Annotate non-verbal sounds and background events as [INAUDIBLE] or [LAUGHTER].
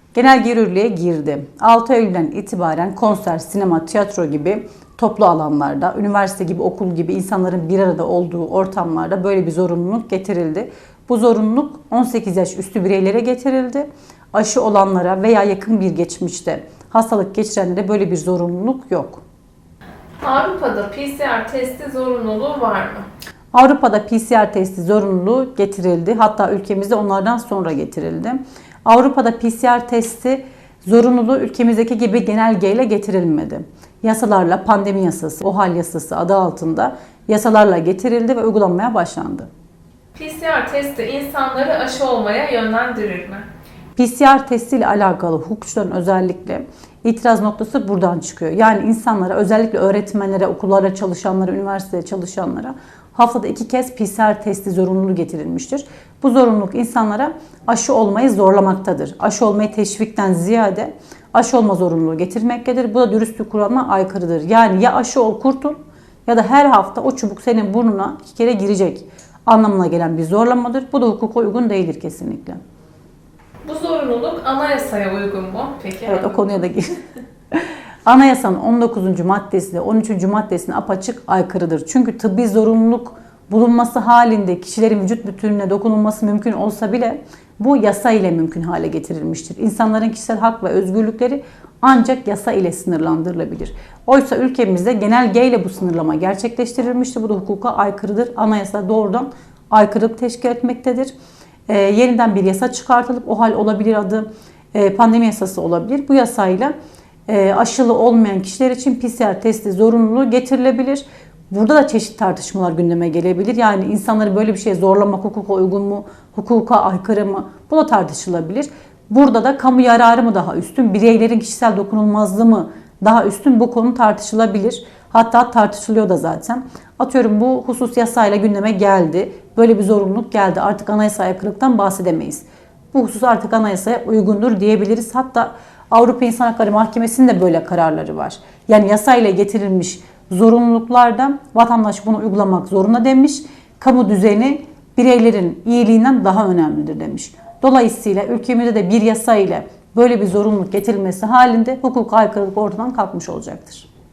Genel yürürlüğe girdi. 6 Eylül'den itibaren konser, sinema, tiyatro gibi toplu alanlarda, üniversite gibi, okul gibi insanların bir arada olduğu ortamlarda böyle bir zorunluluk getirildi. Bu zorunluluk 18 yaş üstü bireylere getirildi. Aşı olanlara veya yakın bir geçmişte hastalık geçirenlere böyle bir zorunluluk yok. Avrupa'da PCR testi zorunluluğu var mı? Avrupa'da PCR testi zorunluluğu getirildi. Hatta ülkemizde onlardan sonra getirildi. Avrupa'da PCR testi zorunluluğu ülkemizdeki gibi genelgeyle getirilmedi. Yasalarla pandemi yasası, OHAL yasası adı altında yasalarla getirildi ve uygulanmaya başlandı. PCR testi insanları aşı olmaya yönlendirir mi? PCR testiyle alakalı hukukçuların özellikle itiraz noktası buradan çıkıyor. Yani insanlara özellikle öğretmenlere, okullarda çalışanlara, üniversitede çalışanlara haftada iki kez PCR testi zorunluluğu getirilmiştir. Bu zorunluluk insanlara aşı olmayı zorlamaktadır. Aşı olmayı teşvikten ziyade aşı olma zorunluluğu getirmektedir. Bu da dürüstlük kuralına aykırıdır. Yani ya aşı ol kurtul ya da her hafta o çubuk senin burnuna iki kere girecek anlamına gelen bir zorlamadır. Bu da hukuka uygun değildir kesinlikle. Bu zorunluluk anayasaya uygun mu? Peki. Evet o konuya da gir. [LAUGHS] Anayasanın 19. maddesi de 13. maddesine apaçık aykırıdır. Çünkü tıbbi zorunluluk bulunması halinde kişilerin vücut bütününe dokunulması mümkün olsa bile bu yasa ile mümkün hale getirilmiştir. İnsanların kişisel hak ve özgürlükleri ancak yasa ile sınırlandırılabilir. Oysa ülkemizde genelge ile bu sınırlama gerçekleştirilmiştir. Bu da hukuka aykırıdır. Anayasa doğrudan aykırılık teşkil etmektedir. Ee, yeniden bir yasa çıkartılıp o hal olabilir adı e, pandemi yasası olabilir. Bu yasayla e, aşılı olmayan kişiler için PCR testi zorunluluğu getirilebilir. Burada da çeşitli tartışmalar gündeme gelebilir. Yani insanları böyle bir şeye zorlamak hukuka uygun mu, hukuka aykırı mı? Bu da tartışılabilir. Burada da kamu yararı mı daha üstün, bireylerin kişisel dokunulmazlığı mı daha üstün bu konu tartışılabilir. Hatta tartışılıyor da zaten. Atıyorum bu husus yasayla gündeme geldi. Böyle bir zorunluluk geldi. Artık anayasa aykırılıktan bahsedemeyiz. Bu husus artık anayasaya uygundur diyebiliriz. Hatta Avrupa İnsan Hakları Mahkemesi'nin de böyle kararları var. Yani yasayla getirilmiş zorunluluklarda vatandaş bunu uygulamak zorunda demiş. Kamu düzeni bireylerin iyiliğinden daha önemlidir demiş. Dolayısıyla ülkemizde de bir yasa ile böyle bir zorunluluk getirilmesi halinde hukuk aykırılık ortadan kalkmış olacaktır.